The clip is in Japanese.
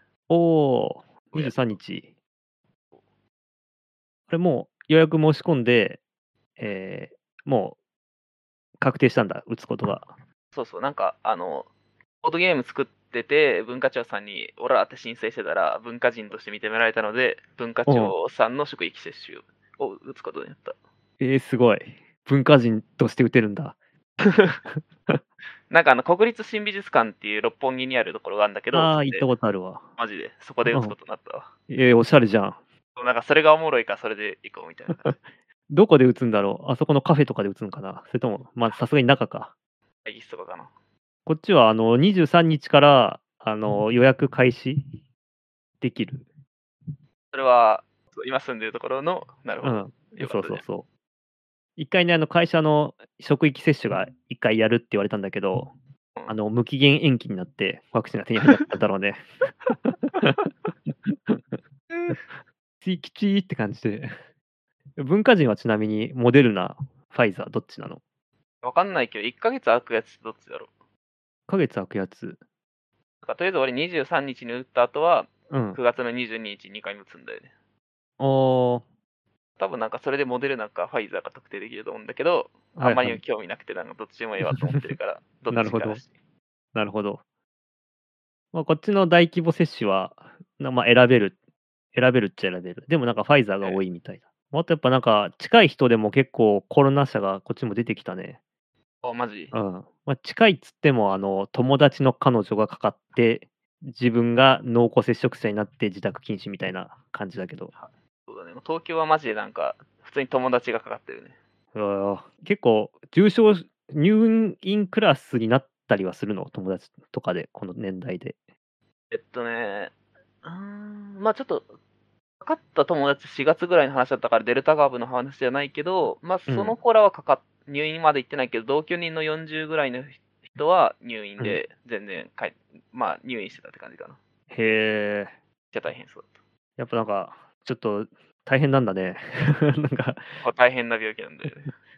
おお、23日。あれもう予約申し込んで、えーもう確定したんだ、打つことが。そうそう、なんか、あの、ボードゲーム作ってて、文化庁さんに、オラって申請してたら、文化人として認められたので、文化庁さんの職域接種を打つことになった。えー、すごい。文化人として打てるんだ。なんか、あの、国立新美術館っていう六本木にあるところがあるんだけど、ああ、そこで行ったことあるわ。マジで、そこで打つことになったわ。えー、おしゃれじゃん。なんか、それがおもろいから、それで行こうみた いな感じ。どこで打つんだろうあそこのカフェとかで打つのかなそれとも、まあ、さすがに中か。会議室とかかな。こっちはあの23日からあの予約開始できる。それは、今住んでるところの、なるほうど。ん。よかそっうたそうねそう。一回ね、あの会社の職域接種が一回やるって言われたんだけど、うんあの無期限延期になってワクチンが手に入らなかったんだろ うね。きちーって感じで。文化人はちなみにモデルナ、ファイザー、どっちなのわかんないけど、1ヶ月空くやつってどっちだろう。 1ヶ月空くやつ。なんかとりあえず俺23日に打った後は、うん。あ9月の22日に2回目打つんだよね。ー多分なんかそれでモデルナかファイザーか特定できると思うんだけど、はいはいあんまりにも興味なくて、なんかどっちでもいいわと思ってる から、どっちかなるほどだしなるほど。まあ、こっちの大規模接種は、なまあ、選べる、選べるっちゃ選べる。でもなんかファイザーが多いみたいだ。あとやっぱなんか近い人でも結構コロナ者がこっちも出てきたね。あ、マジうん。まあ、近いっつっても、あの、友達の彼女がかかって、自分が濃厚接触者になって自宅禁止みたいな感じだけど、そうだね。もう東京はマジでなんか、普通に友達がかかってるね。うわー結構重症入院クラスになったりはするの友達とかで、この年代で。えっとね、うーん、まあちょっと、かかった友達4月ぐらいの話だったから、デルタ株の話じゃないけど、まあうんその子らはかかっ、入院まで行ってないけど、同居人の40ぐらいの人は入院で、全然かい、まあ入院してたって感じかな。めっへえ。ちゃ大変そうだやっぱなんか、ちょっと大変なんだね。 なんか、った。これ大変な病気なんだよね。